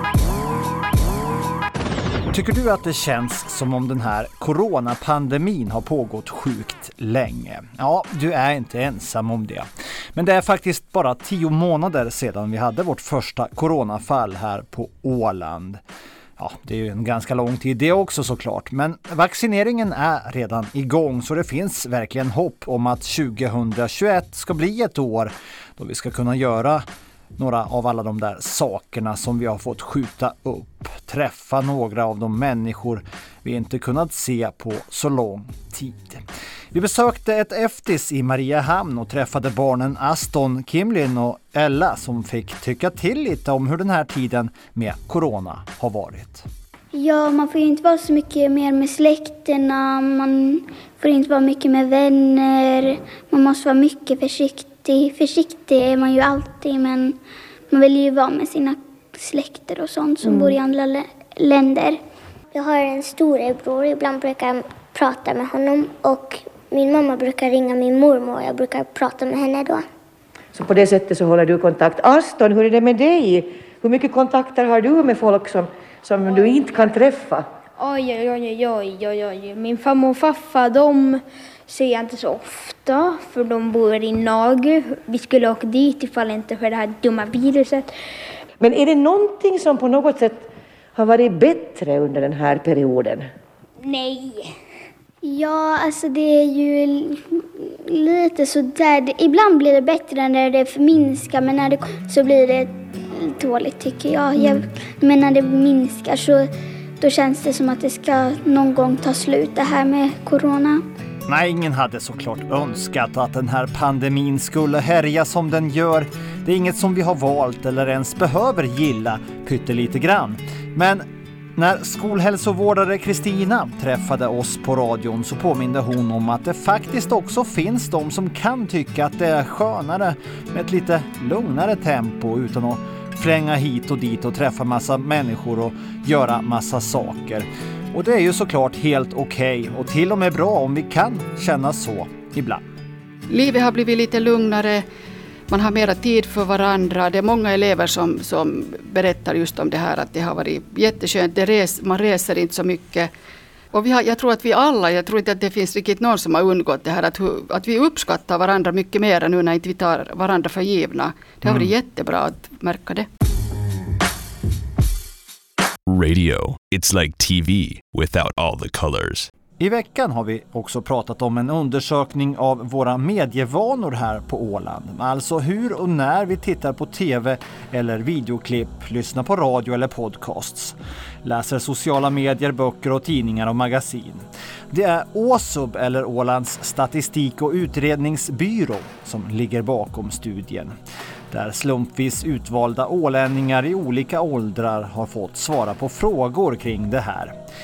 Tycker du att det känns som om den här coronapandemin har pågått sjukt länge? Ja, du är inte ensam om det. Men det är faktiskt bara tio månader sedan vi hade vårt första coronafall här på Åland. Ja, det är ju en ganska lång tid det också såklart, men vaccineringen är redan igång så det finns verkligen hopp om att 2021 ska bli ett år då vi ska kunna göra några av alla de där sakerna som vi har fått skjuta upp. Träffa några av de människor vi inte kunnat se på så lång tid. Vi besökte ett eftis i Mariehamn och träffade barnen Aston, Kimlin och Ella som fick tycka till lite om hur den här tiden med Corona har varit. Ja, man får ju inte vara så mycket mer med släkterna, man får inte vara mycket med vänner, man måste vara mycket försiktig. Försiktig är man ju alltid, men man vill ju vara med sina släkter och sånt som mm. bor i andra länder. Jag har en storebror, ibland brukar jag prata med honom och min mamma brukar ringa min mormor och jag brukar prata med henne då. Så på det sättet så håller du kontakt. Aston, hur är det med dig? Hur mycket kontakter har du med folk som, som du inte kan träffa? Oj, oj, oj, oj, oj, oj. Min farmor och farfar, de ser jag inte så ofta, för de bor i Norge. Vi skulle åka dit ifall inte för det här dumma viruset. Men är det någonting som på något sätt har varit bättre under den här perioden? Nej. Ja, alltså det är ju lite sådär. Ibland blir det bättre när det förminskar, men när det så blir det dåligt tycker jag. jag men när det minskar så då känns det som att det ska någon gång ta slut det här med corona. Nej, ingen hade såklart önskat att den här pandemin skulle härja som den gör. Det är inget som vi har valt eller ens behöver gilla pyttelite grann. Men när skolhälsovårdare Kristina träffade oss på radion så påminde hon om att det faktiskt också finns de som kan tycka att det är skönare med ett lite lugnare tempo utan att flänga hit och dit och träffa massa människor och göra massa saker. Och det är ju såklart helt okej okay och till och med bra om vi kan känna så ibland. Livet har blivit lite lugnare man har mera tid för varandra. Det är många elever som, som berättar just om det här att det har varit jätteskönt. Res, man reser inte så mycket. Och vi har, jag tror att vi alla, jag tror inte att det finns riktigt någon som har undgått det här att, att vi uppskattar varandra mycket mer nu när inte vi tar varandra för givna. Det har varit mm. jättebra att märka det. Radio, it's like TV without all the colors. I veckan har vi också pratat om en undersökning av våra medievanor här på Åland. Alltså hur och när vi tittar på TV eller videoklipp, lyssnar på radio eller podcasts, läser sociala medier, böcker och tidningar och magasin. Det är Åsub eller Ålands statistik och utredningsbyrå som ligger bakom studien där slumpvis utvalda ålänningar i olika åldrar har fått svara på frågor kring det här.